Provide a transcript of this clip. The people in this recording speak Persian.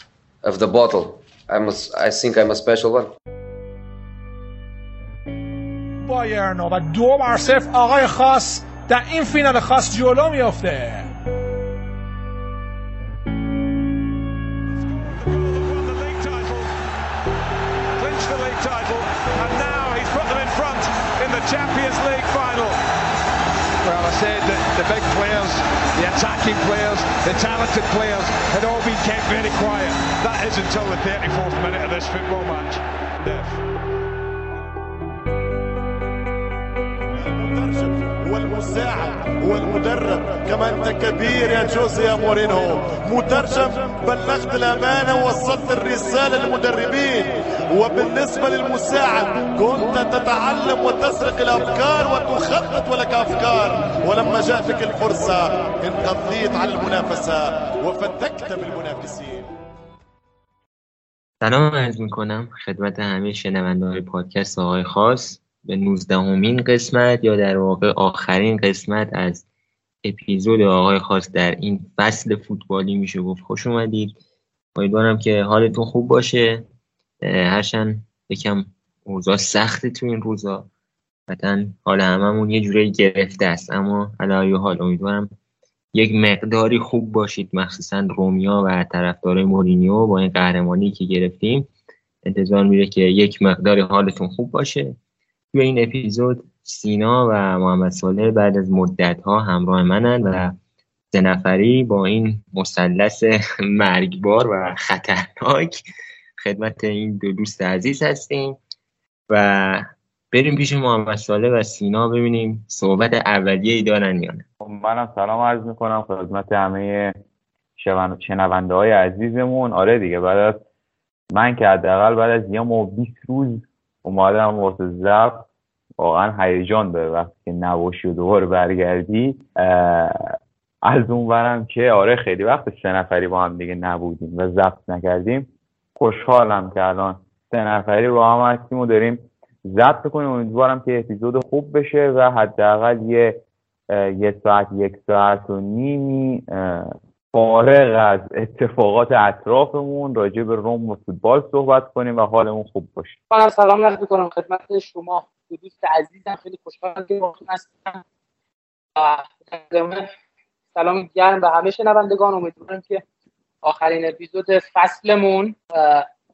of the bottle. I'm a, I think I'm a special one. با یرنا و دو بر صفر آقای خاص در این فینال خاص جلو میافته said that the big players, the attacking players, the talented players had all been kept very quiet. That is until the 34th minute of this football match. والمساعد والمدرب. كما أنت كبير يا جوزي يا مورينو. مترجم بلغت الأمانة ووصلت الرسالة للمدربين. وبالنسبة للمساعد كنت تتعلم وتسرق الأفكار وتخطط ولك أفكار. ولما جاءتك الفرصة انقضيت على المنافسة وفتكت بالمنافسين. سلام عرض میکنم خدمت همه شنونده های پادکست آقای خاص. به نوزدهمین قسمت یا در واقع آخرین قسمت از اپیزود آقای خاص در این فصل فوتبالی میشه گفت خوش اومدید. امیدوارم که حالتون خوب باشه. هرچند یکم اوضاع سخته تو این روزا. قطعا حال هممون یه جوری گرفته است. اما علایه حال امیدوارم یک مقداری خوب باشید. مخصوصا رومیا و طرفدار مورینیو با این قهرمانی که گرفتیم. انتظار میره که یک مقداری حالتون خوب باشه. توی این اپیزود سینا و محمد صالح بعد از مدت ها همراه منن و سه نفری با این مثلث مرگبار و خطرناک خدمت این دو دوست عزیز هستیم و بریم پیش محمد صالح و سینا ببینیم صحبت اولیه ای دارن یا نه. خب، منم سلام عرض می‌کنم خدمت همه شنونده های عزیزمون. آره دیگه بعد از من که حداقل بعد از یه ماه 20 روز اومدم واسه زب واقعا هیجان داره وقتی که نباشی و دوباره برگردی. از اون برم که آره خیلی وقت سه نفری با هم دیگه نبودیم و ضبط نکردیم. خوشحالم که الان سه نفری با هم هستیم و داریم ضبط کنیم. امیدوارم که اپیزود خوب بشه و حداقل یه یه ساعت یک ساعت و نیمی فارغ از اتفاقات اطرافمون راجع به روم و فوتبال صحبت کنیم و حالمون خوب باشه. من سلام عرض می‌کنم خدمت شما. دوست عزیزم خیلی خوشحالم که باهاتون هستم. سلام گرم به همه شنوندگان. امیدوارم که آخرین اپیزود فصلمون